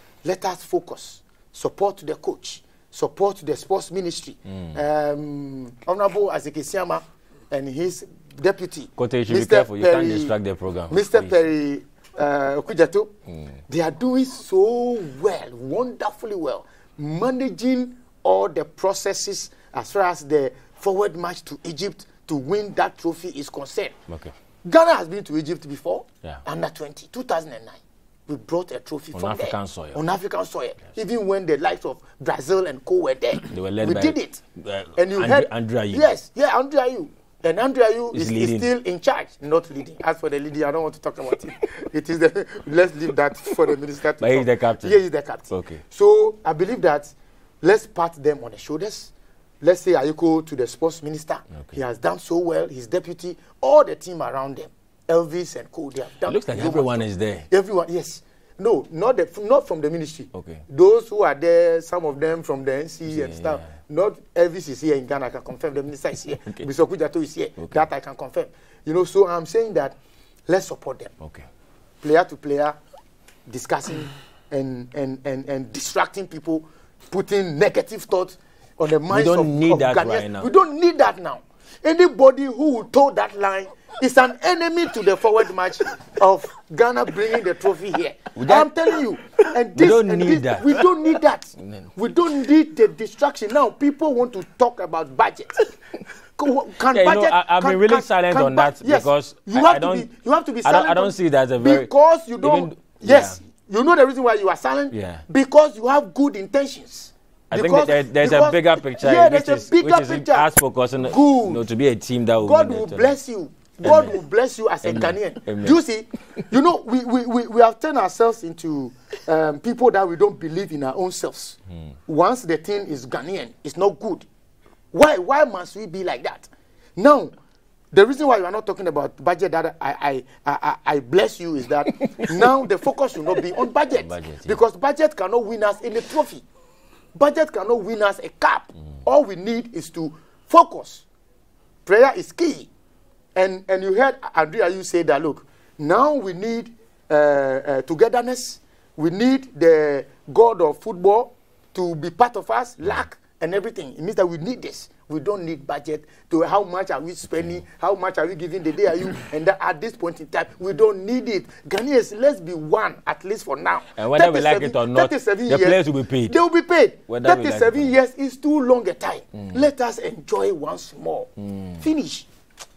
let us focus, support the coach, support the sports ministry. Um, Honorable Isaac Asiamah and his deputy, Kote, you should be careful. You can't distract the program. Mr. please. Perry uh, Okujato, they are doing so well, wonderfully well, managing all the processes as far as the forward march to Egypt to win that trophy is concerned. Okay. Ghana has been to Egypt before, Yeah. under 20, 2009. We brought a trophy On from African there, soil. On African soil. Even when the likes of Brazil and Co were there, They were led we by, did it. uh, and you Andre- had Andre Ayew. Yes, yeah, Andre Ayew. And Andre Ayew Is is, still in charge, not leading. As for the leading, I don't want to talk about it. it is the let's leave that for the minister to But he's the captain. Yeah, he's the captain. Okay. So I believe that let's pat them on the shoulders. let's say Ayiko to the sports minister. He has done so well. His deputy, all the team around them, Elvis and Co. They have done. It looks like everyone is there. Everyone, yes. No, not the not from the ministry. Okay. Those who are there, some of them from the NC and Yeah, stuff. yeah. Not Elvis is here in Ghana. I can confirm. The minister is here. Okay. Mr. Kujato is here. Okay. That I can confirm. You know, so I'm saying that let's support them Okay. player to player discussing and, and, and, and distracting people, putting negative thoughts on the minds don't of, need of that Ghanaians. right now. We don't need that now. Anybody who will toe that line is an enemy to the forward match of Ghana bringing the trophy here. I'm telling you. And this, don't and need this- that. We don't need that. We don't need the distraction. Now, people want to talk about budget. Can Yeah, you know, budget? I- I've been really can- silent can on that yes, because you I- have I to don't- be. You have to be I don't- I don't see it as a very- because you don't. even- yes, yeah. you know the reason why you are silent. Yeah. Because you have good intentions. I think Because- that there, there's a bigger picture, Yeah, which there's is a bigger which is picture. us focusing, Good. you know, to be a team that will God will bless you. God will bless you as a. Ghanaian. Do you see? You know, we, we, we, we have turned ourselves into um, people that we don't believe in our own selves. Hmm. Once the thing is Ghanaian, it's not good. Why, why must we be like that? Now, the reason why you are not talking about budget that I, I, I, I- bless you is that now the focus should not be on budget. Budget, yeah. Because budget cannot win us any trophy. Budget cannot win us a cup. All we need is to focus. Prayer is key. And, and you heard Andre Ayew say that, look, now we need uh, uh, togetherness. We need the God of football to be part of us, luck and everything. It means that we need this. We don't need budget to how much are we spending, how much are we giving the day are you, and that at this point in time, we don't need it. Ghanaians, let's be one at least for now. And whether we like it or not, 37 the players will be paid. They will be paid. Whether we like 37 years is too long a time. Let us enjoy once more. Finish.